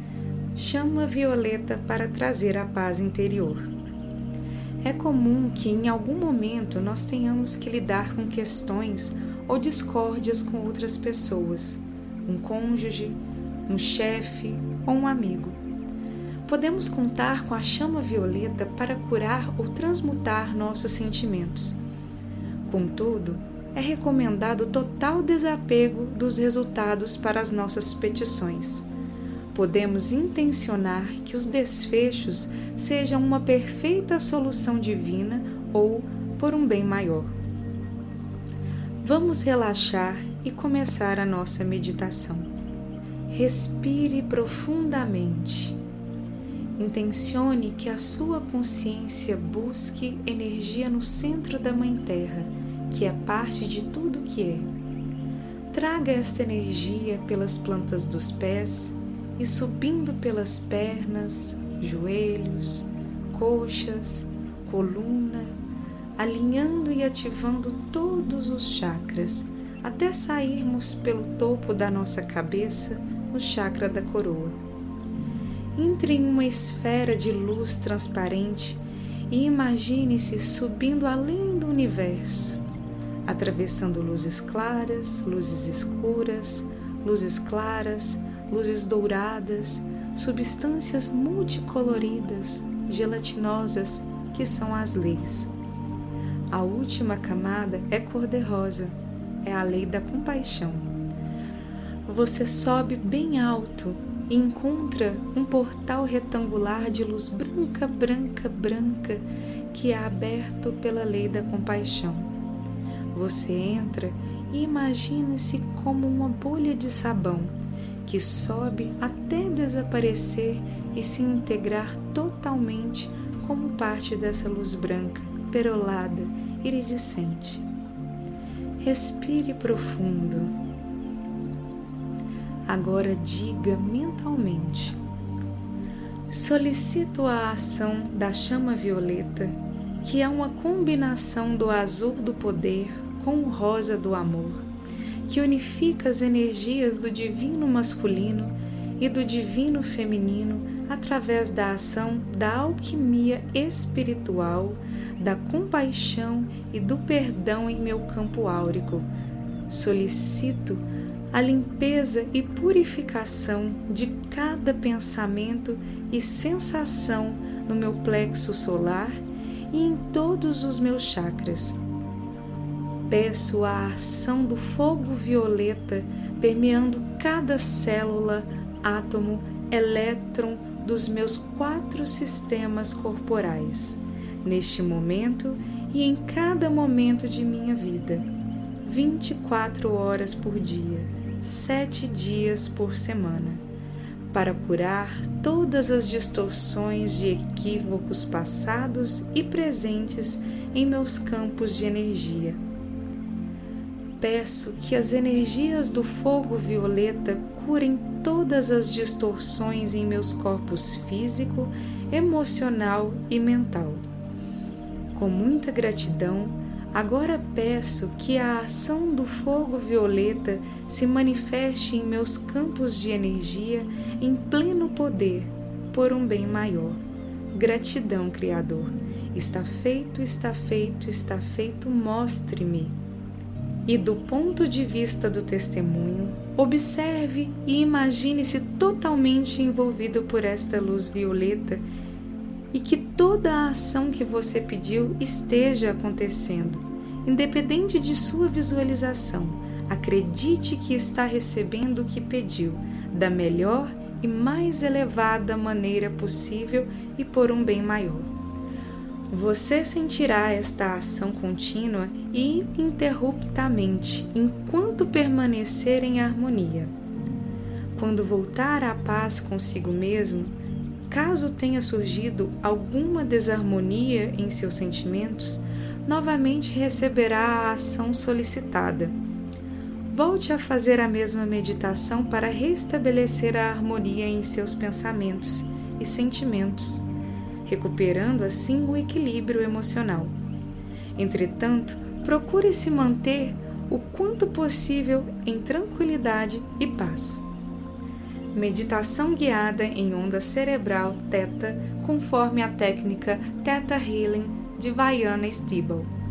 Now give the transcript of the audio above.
Chama violeta para trazer a paz interior. É comum que em algum momento nós tenhamos que lidar com questões ou discórdias com outras pessoas, um cônjuge, um chefe ou um amigo. Podemos contar com a chama violeta para curar ou transmutar nossos sentimentos Contudo, é recomendado total desapego dos resultados para as nossas petições. Podemos intencionar que os desfechos sejam uma perfeita solução divina ou por um bem maior. Vamos relaxar e começar a nossa meditação. Respire profundamente. Intencione que a sua consciência busque energia no centro da Mãe Terra que é parte de tudo que é. Traga esta energia pelas plantas dos pés e subindo pelas pernas, joelhos, coxas, coluna, alinhando e ativando todos os chakras até sairmos pelo topo da nossa cabeça no chakra da coroa. Entre em uma esfera de luz transparente e imagine-se subindo além do universo, atravessando luzes claras, luzes escuras, luzes claras, luzes douradas, substâncias multicoloridas, gelatinosas, que são as leis. A última camada é cor-de-rosa, é a lei da compaixão. Você sobe bem alto e encontra um portal retangular de luz branca, branca, branca, que é aberto pela lei da compaixão você entra e imagine-se como uma bolha de sabão que sobe até desaparecer e se integrar totalmente como parte dessa luz branca, perolada, iridescente. Respire profundo. Agora diga mentalmente: Solicito a ação da chama violeta, que é uma combinação do azul do poder com o rosa do amor, que unifica as energias do divino masculino e do divino feminino através da ação da alquimia espiritual, da compaixão e do perdão em meu campo áurico. Solicito a limpeza e purificação de cada pensamento e sensação no meu plexo solar e em todos os meus chakras. Peço a ação do fogo violeta permeando cada célula, átomo, elétron dos meus quatro sistemas corporais, neste momento e em cada momento de minha vida, 24 horas por dia, sete dias por semana, para curar todas as distorções de equívocos passados e presentes em meus campos de energia peço que as energias do fogo violeta curem todas as distorções em meus corpos físico, emocional e mental. Com muita gratidão, agora peço que a ação do fogo violeta se manifeste em meus campos de energia em pleno poder, por um bem maior. Gratidão, Criador. Está feito, está feito, está feito, mostre-me e do ponto de vista do testemunho, observe e imagine-se totalmente envolvido por esta luz violeta e que toda a ação que você pediu esteja acontecendo, independente de sua visualização. Acredite que está recebendo o que pediu, da melhor e mais elevada maneira possível e por um bem maior. Você sentirá esta ação contínua e ininterruptamente enquanto permanecer em harmonia. Quando voltar à paz consigo mesmo, caso tenha surgido alguma desarmonia em seus sentimentos, novamente receberá a ação solicitada. Volte a fazer a mesma meditação para restabelecer a harmonia em seus pensamentos e sentimentos recuperando assim o equilíbrio emocional. Entretanto, procure se manter o quanto possível em tranquilidade e paz. Meditação guiada em onda cerebral Theta, conforme a técnica Theta Healing de Vaiana Stibel.